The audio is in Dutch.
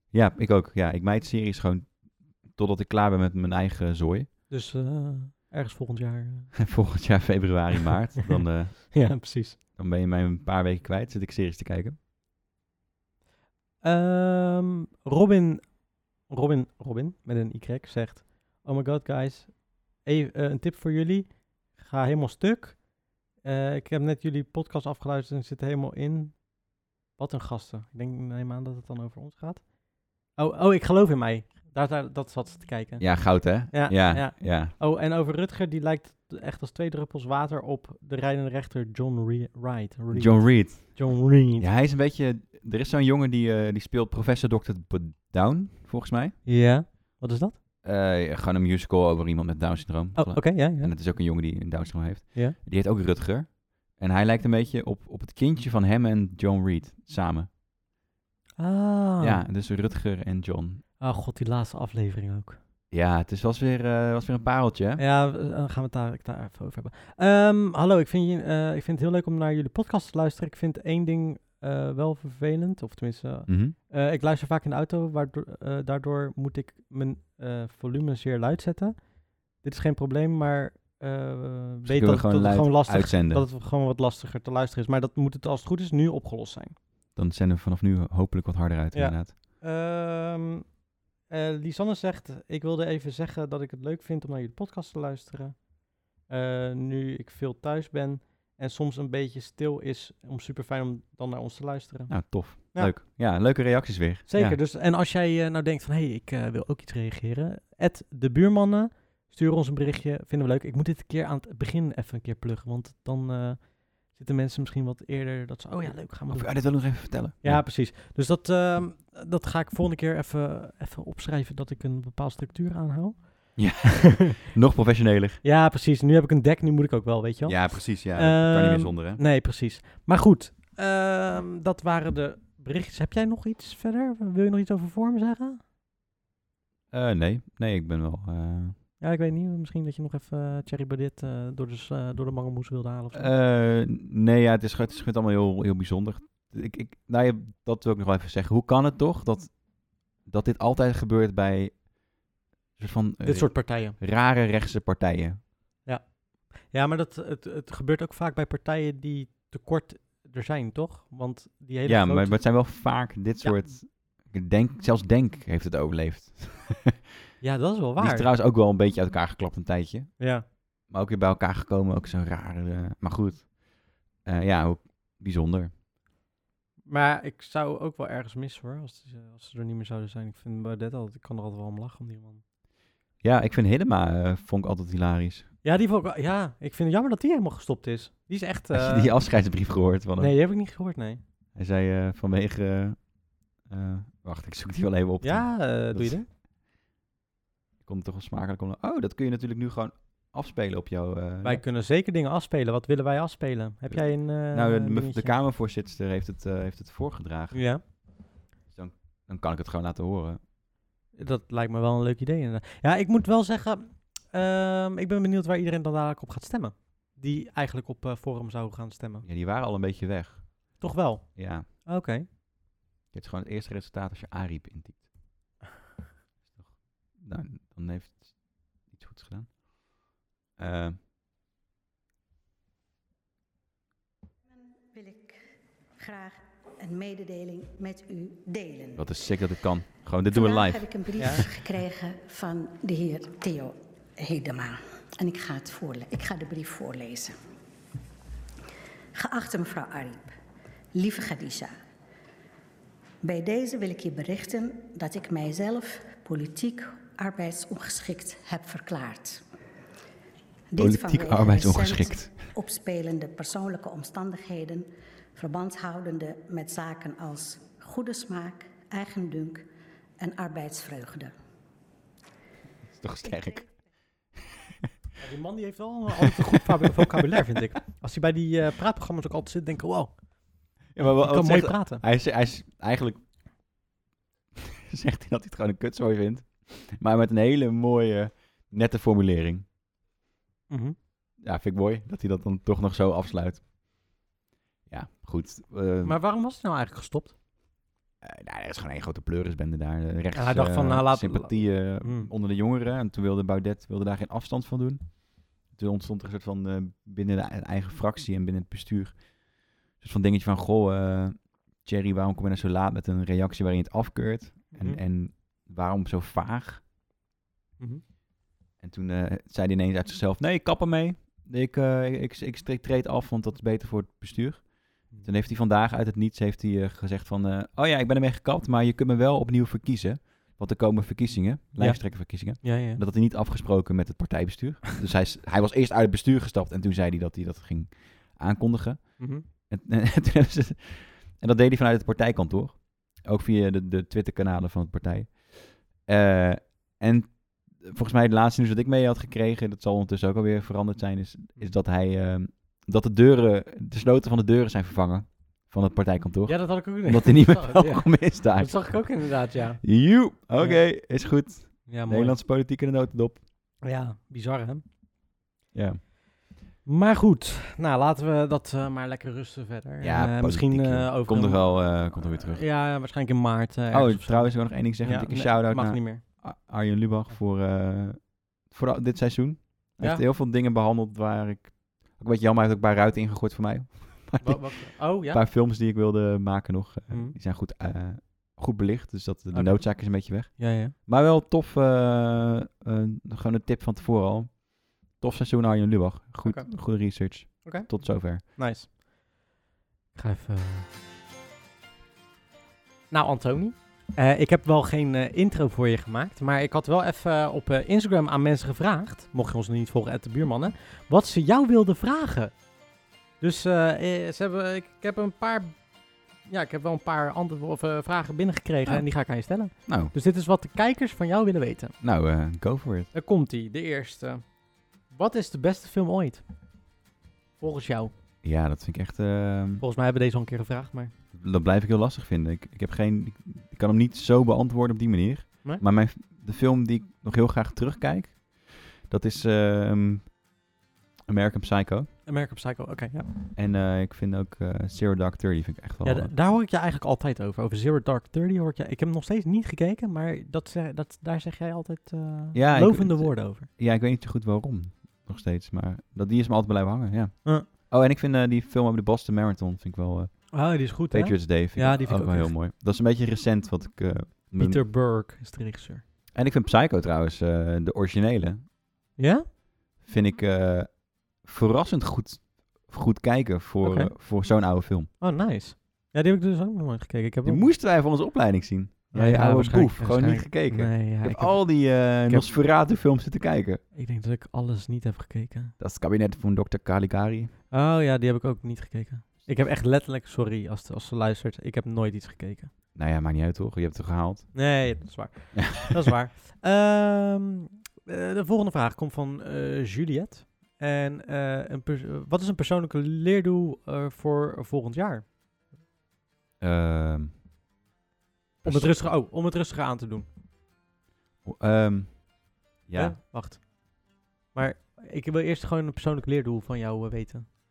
Ja, ik ook. Ja, ik mijd series gewoon totdat ik klaar ben met mijn eigen zooi. Dus eh, ergens volgend jaar. eh. Volgend jaar februari, maart. Dan, eh, ja, precies. dan ben je mij een paar weken kwijt. Zit ik series te kijken. Ehm, Robin, Robin, Robin met een Y zegt: Oh my god, guys. Even, eh, een tip voor jullie. Ga helemaal stuk. Eh, ik heb net jullie podcast afgeluisterd en ik zit er helemaal in. Wat een gasten. Ik denk, neem aan dat het dan over ons gaat. Oh, oh ik geloof in mij. Daar, daar, dat zat ze te kijken. Ja, goud hè? Ja, ja. ja. ja. Oh, en over Rutger, die lijkt echt als twee druppels water op de rijdende rechter John Re- Wright. Reed. John Reed. John Reed. Ja, hij is een beetje... Er is zo'n jongen die, eh, die speelt professor Dr. B- Down, volgens mij. Ja. Wat is dat? Eh, gewoon een musical over iemand met Down-syndroom. Oh, oké, ja, ja. En het is ook een jongen die een Down-syndroom heeft. Ja. Die heet ook Rutger. En hij lijkt een beetje op, op het kindje van hem en John Reed samen. Ah. Ja, dus Rutger en John. Oh god, die laatste aflevering ook. Ja, het is, was, weer, eh, was weer een pareltje. hè? Ja, eh, dan gaan we het daar, daar even over hebben. Ehm, hallo, ik vind, je, eh, ik vind het heel leuk om naar jullie podcast te luisteren. Ik vind één ding eh, wel vervelend, of tenminste, eh, Mhm. eh, ik luister vaak in de auto, waardoor, eh, daardoor moet ik mijn eh, volume zeer luid zetten. Dit is geen probleem, maar eh weet kunnen dat, we gewoon dat het luid gewoon lastig uitzenden. Dat het gewoon wat lastiger te luisteren is. Maar dat moet het als het goed is nu opgelost zijn. Dan zenden we vanaf nu hopelijk wat harder uit, Ja. inderdaad. Ehm eh, Lisanne zegt, ik wilde even zeggen dat ik het leuk vind om naar jullie podcast te luisteren. Eh, nu ik veel thuis ben en soms een beetje stil is, om super fijn om dan naar ons te luisteren. Nou, tof. Ja. Leuk. Ja, leuke reacties weer. Zeker, Ja. dus en als jij eh, nou denkt van, hé, hey, ik eh, wil ook iets reageren. At de buurmannen, stuur ons een berichtje, vinden we leuk. Ik moet dit een keer aan het begin even een keer pluggen, want dan eh, zitten mensen misschien wat eerder dat ze, oh ja, leuk, gaan we Of doen. wil je dat wil nog even vertellen. Ja, precies. Dus dat, ehm, dat ga ik volgende keer even, even opschrijven dat ik een bepaalde structuur aanhoud. Nog professioneler. Ja, precies. Nu heb ik een deck, nu moet ik ook wel, weet je wel? Ja, precies. Ja, dat kan niet meer Ehm, zonder, hè? Nee, precies. Maar goed, ehm, dat waren de berichtjes. Heb jij nog iets verder? Wil je nog iets over vorm zeggen? Eh, nee. Nee, ik ben wel... eh, Ja, ik weet niet. Misschien dat je nog even eh, Thierry Baudet eh, door, de, s- eh, door de mangelmoes wilde halen of zo. Eh, nee, ja, het is, het is gewoon allemaal heel, heel bijzonder. Ik, ik, nou, ja, dat wil ik nog wel even zeggen. Hoe kan het toch dat, dat dit altijd gebeurt bij een soort van eh, Dit soort partijen. rare rechtse partijen? Ja, maar dat, het, het gebeurt ook vaak bij partijen die tekort er zijn, toch? Want die hele ja, grote... maar, maar het zijn wel vaak dit Ja. soort... ik Denk, zelfs Denk heeft het overleefd. Ja, dat is wel Die waar. is trouwens ook wel een beetje uit elkaar geklapt een tijdje. ja. Maar ook weer bij elkaar gekomen. Ook zo'n rare... eh, maar goed. Eh, ja, hoe bijzonder. Maar ik zou ook wel ergens missen hoor, als, die, eh, als ze er niet meer zouden zijn. Ik vind Baudet altijd, ik kan er altijd wel om lachen om die man. Ja, ik vind Helema eh, vond ik altijd hilarisch. Ja, die vond ik wel- ja, ik vind het jammer dat die helemaal gestopt is. Die is echt... Heb eh, je die afscheidsbrief gehoord van hem? nee, die heb ik niet gehoord, nee. Hij zei eh, vanwege. eh, eh, wacht, ik zoek die wel even op. Ja, eh, doe je is- dat? Ik kon het toch wel smakelijk om. Oh, dat kun je natuurlijk nu gewoon afspelen op jouw. eh, Wij kunnen zeker dingen afspelen. Wat willen wij afspelen? Heb jij een... eh, nou, de, de, dingetje? Kamervoorzitter heeft het, eh, heeft het voorgedragen. Ja, Dan kan ik het gewoon laten horen. dat lijkt me wel een leuk idee. inderdaad. Ja, ik moet wel zeggen, ehm, ik ben benieuwd waar iedereen dan dadelijk op gaat stemmen. Die eigenlijk op eh, Forum zou gaan stemmen. Ja, die waren al een beetje weg. Toch wel? Ja. Oké. Dit is gewoon het eerste resultaat als je Ariep intypt. Is toch- Nou, dan heeft het iets goeds gedaan. Eh, wil ik graag een mededeling met u delen. wat is sick dat ik kan. Gewoon, dit doen we Vandaag live. heb ik een brief Ja. gekregen van de heer Theo Hedema. En ik ga, het voorle- ik ga de brief voorlezen. Geachte mevrouw Ariep, lieve Khadija. Bij deze wil ik je berichten dat ik mijzelf politiek arbeidsongeschikt heb verklaard. Dit Politiek vanwege arbeidsongeschikt. recent Opspelende persoonlijke omstandigheden, verband houdende met zaken als goede smaak, eigendunk en arbeidsvreugde. Dat is toch sterk. Ja, die man die heeft wel een- altijd een goed vocabu- vocabulaire, vind ik. Als hij bij die eh, praatprogramma's ook altijd zit, denk ik, wow, Ja, maar wat, ik kan mooi zegt- praten. Hij is, hij is eigenlijk... zegt hij dat hij het gewoon een kutzooi vindt. Maar met een hele mooie, nette formulering. Mhm. Ja, vind ik mooi dat hij dat dan toch nog zo afsluit. Ja, goed. Eh, Maar waarom was het nou eigenlijk gestopt? eh, nou, er is gewoon één grote pleurisbende daar. De Rechts, Ja, hij dacht van, eh, nou, laat- sympathieën eh, Hmm. onder de jongeren. En toen wilde Baudet wilde daar geen afstand van doen. Toen ontstond er een soort van eh, binnen de ei- eigen fractie en binnen het bestuur... een soort van dingetje van, goh, eh Thierry, waarom kom je nou zo laat met een reactie waarin je het afkeurt? En, Mhm. en waarom zo vaag? Mhm. En toen eh, zei hij ineens uit zichzelf: Nee, ik kap ermee. Ik, eh, ik, ik, ik treed af, want dat is beter voor het bestuur. Toen heeft hij vandaag uit het niets heeft hij, eh, gezegd: van, eh, Oh ja, ik ben ermee gekapt, maar je kunt me wel opnieuw verkiezen. Want er komen verkiezingen, lijsttrekkerverkiezingen. Ja, ja. Dat had hij niet afgesproken met het partijbestuur. dus hij, is- hij was eerst uit het bestuur gestapt en toen zei hij dat hij dat ging aankondigen. Mhm. En, en, toen hebben ze- en dat deed hij vanuit het partijkantoor. Ook via de, de Twitter-kanalen van de partij. Eh, en volgens mij het laatste nieuws dat ik mee had gekregen... dat zal ondertussen ook alweer veranderd zijn... is, is dat, hij, eh, dat de deuren, de sloten van de deuren zijn vervangen van het partijkantoor. Ja, dat had ik ook omdat hij niet meer Dat zag ik, ja. welkom is daar. Dat zag ik ook inderdaad, ja. Joe, oké, is goed. Ja, mooi. Nederlandse politiek in de notendop. Ja, bizar hè? Ja. Maar goed, nou laten we dat eh, maar lekker rusten verder. Ja, En, eh, politiek, misschien eh, joh. over... Komt er een- wel eh, komt er weer terug. Ja, waarschijnlijk in maart. eh, ergens oh, of zo. trouwens, ik wil nog één ding zeggen. Ja, een dikke nee, shout-out Mag naar niet meer. Ar- Arjen Lubach voor, eh, voor al- dit seizoen. Hij Ja. heeft heel veel dingen behandeld waar ik... Ook een beetje jammer, hij heeft ook een paar ruiten ingegooid voor mij. Een paar dingen- Wa- wat- oh ja? Een paar films die ik wilde maken nog. eh, Mhm. Die zijn goed, eh, goed belicht, dus dat, de Oké. noodzaak is een beetje weg. Ja, ja. Maar wel tof, eh, eh, gewoon een tip van tevoren al. Tof seizoen Arjen Lubach. Goed, Oké. Goede research. Oké. Tot zover. Nice. Ik ga even... eh. Nou, Antoni. eh, ik heb wel geen eh, intro voor je gemaakt, maar ik had wel even eh, op eh, Instagram aan mensen gevraagd, mocht je ons nog niet volgen, at de buurmannen, wat ze jou wilden vragen. Dus eh, eh, ze hebben, ik, ik heb een paar, ja, ik heb wel een paar antwoorden of eh, vragen binnengekregen Ja. en die ga ik aan je stellen. Nou, Dus dit is wat de kijkers van jou willen weten. nou eh, go for it. Daar komt hij, de eerste. Wat is de beste film ooit? Volgens jou. Ja, dat vind ik echt... eh, Volgens mij hebben we deze al een keer gevraagd, maar... Dat blijf ik heel lastig vinden. Ik, ik, heb geen, ik, ik kan hem niet zo beantwoorden op die manier. Nee? Maar mijn, de film die ik nog heel graag terugkijk, dat is ehm, American Psycho. American Psycho, oké, ja. En eh, ik vind ook eh Zero Dark Thirty vind ik echt wel... Ja, da- daar hoor ik je eigenlijk altijd over. Over Zero Dark Thirty hoor ik je... Ik heb hem nog steeds niet gekeken, maar dat zeg, dat, daar zeg jij altijd eh, Ja, ik- lovende het- woorden over. ja, ik weet niet zo goed waarom nog steeds, maar dat, die is me altijd blijven hangen, ja. Ja. Oh, en ik vind eh, die film over de Boston Marathon vind ik wel... eh, Oh, die is goed, hè? Patriots Day vind Ja, die ik die vind ik ook, ook wel heel echt- mooi. Dat is een beetje recent wat ik... eh, mijn- Peter Burke is de regisseur. En ik vind Psycho trouwens, eh, de originele, Ja? vind ik eh, verrassend goed, goed kijken voor, Oké. eh, voor zo'n oude film. Oh, nice. Ja, die heb ik dus ook nog nooit gekeken. Ik heb Die hem- moesten wij voor onze opleiding zien. Ja, Ja, ja, ja, oude waarschijnlijk- boef, gewoon niet waarschijnlijk. gekeken. Nee, ja, ik heb ik, heb- al die eh heb- Nosferatu-films zitten kijken. ik denk dat ik alles niet heb gekeken. Dat is het kabinet van Dr. Caligari. Oh ja, die heb ik ook niet gekeken. Ik heb echt letterlijk, sorry als, als ze luistert, ik heb nooit iets gekeken. Nou ja, maakt niet uit toch? Je hebt het gehaald. Nee, dat is waar. dat is waar. Ehm, eh, de volgende vraag komt van eh Juliette. En eh, een pers- eh, wat is een persoonlijke leerdoel eh, voor volgend jaar? Ehm, dus, Om het rustiger, oh, om het rustiger aan te doen. ehm, ja. Hè? Wacht. Maar ik wil eerst gewoon een persoonlijk leerdoel van jou eh, weten.